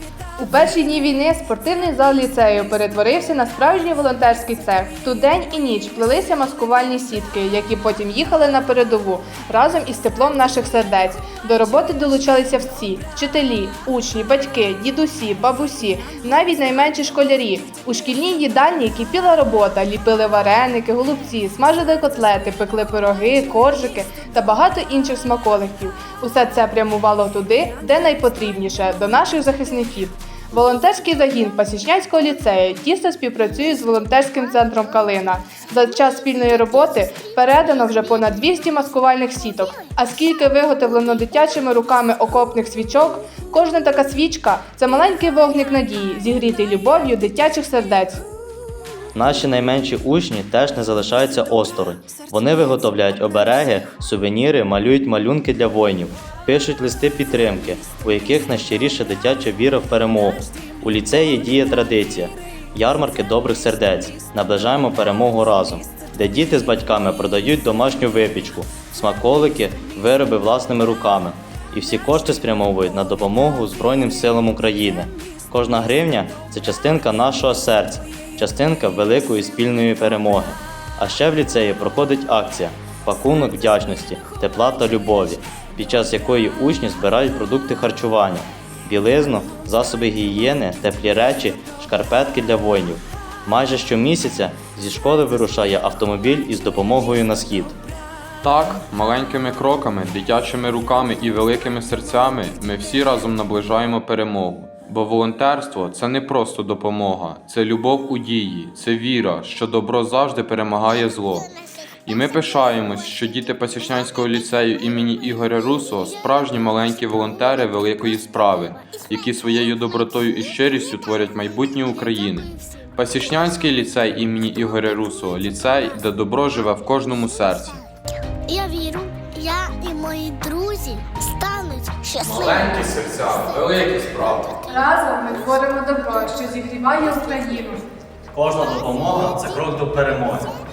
У перші дні війни спортивний зал ліцею перетворився на справжній волонтерський цех. Тут день і ніч плелися маскувальні сітки, які потім їхали на передову разом із теплом наших сердець. До роботи долучалися всі вчителі, учні, батьки, дідусі, бабусі, навіть найменші школярі. У шкільній їдальні кипіла робота, ліпили вареники, голубці, смажили котлети, пекли пироги, коржики та багато інших смаколиків. Усе це прямувало туди, де найпотрібніше до наших захисників. Волонтерський загін Пасічнянського ліцею тісно співпрацює з волонтерським центром Калина. За час спільної роботи передано вже понад 200 маскувальних сіток. А скільки виготовлено дитячими руками окопних свічок, кожна така свічка це маленький вогник надії, зігрітий любов'ю дитячих сердець. Наші найменші учні теж не залишаються осторонь. Вони виготовляють обереги, сувеніри, малюють малюнки для воїнів, пишуть листи підтримки, у яких найщиріша дитяча віра в перемогу. У ліцеї діє традиція ярмарки добрих сердець. Наближаємо перемогу разом, де діти з батьками продають домашню випічку, смаколики, вироби власними руками. І всі кошти спрямовують на допомогу Збройним силам України. Кожна гривня це частинка нашого серця, частинка великої спільної перемоги. А ще в ліцеї проходить акція Пакунок вдячності, тепла та любові, під час якої учні збирають продукти харчування, білизну, засоби гігієни, теплі речі, шкарпетки для воїнів. Майже щомісяця зі школи вирушає автомобіль із допомогою на схід. Так, маленькими кроками, дитячими руками і великими серцями ми всі разом наближаємо перемогу. Бо волонтерство це не просто допомога, це любов у дії, це віра, що добро завжди перемагає зло. І ми пишаємось, що діти Пасічнянського ліцею імені Ігоря Русова справжні маленькі волонтери великої справи, які своєю добротою і щирістю творять майбутнє України. Пасічнянський ліцей імені Ігоря Русова ліцей, де добро живе в кожному серці. Я вірю, я і мої друзі стануть щасливими. серця, великі справи. Разом ми творимо добро, що зігріває Україну. Кожна допомога це крок до перемоги.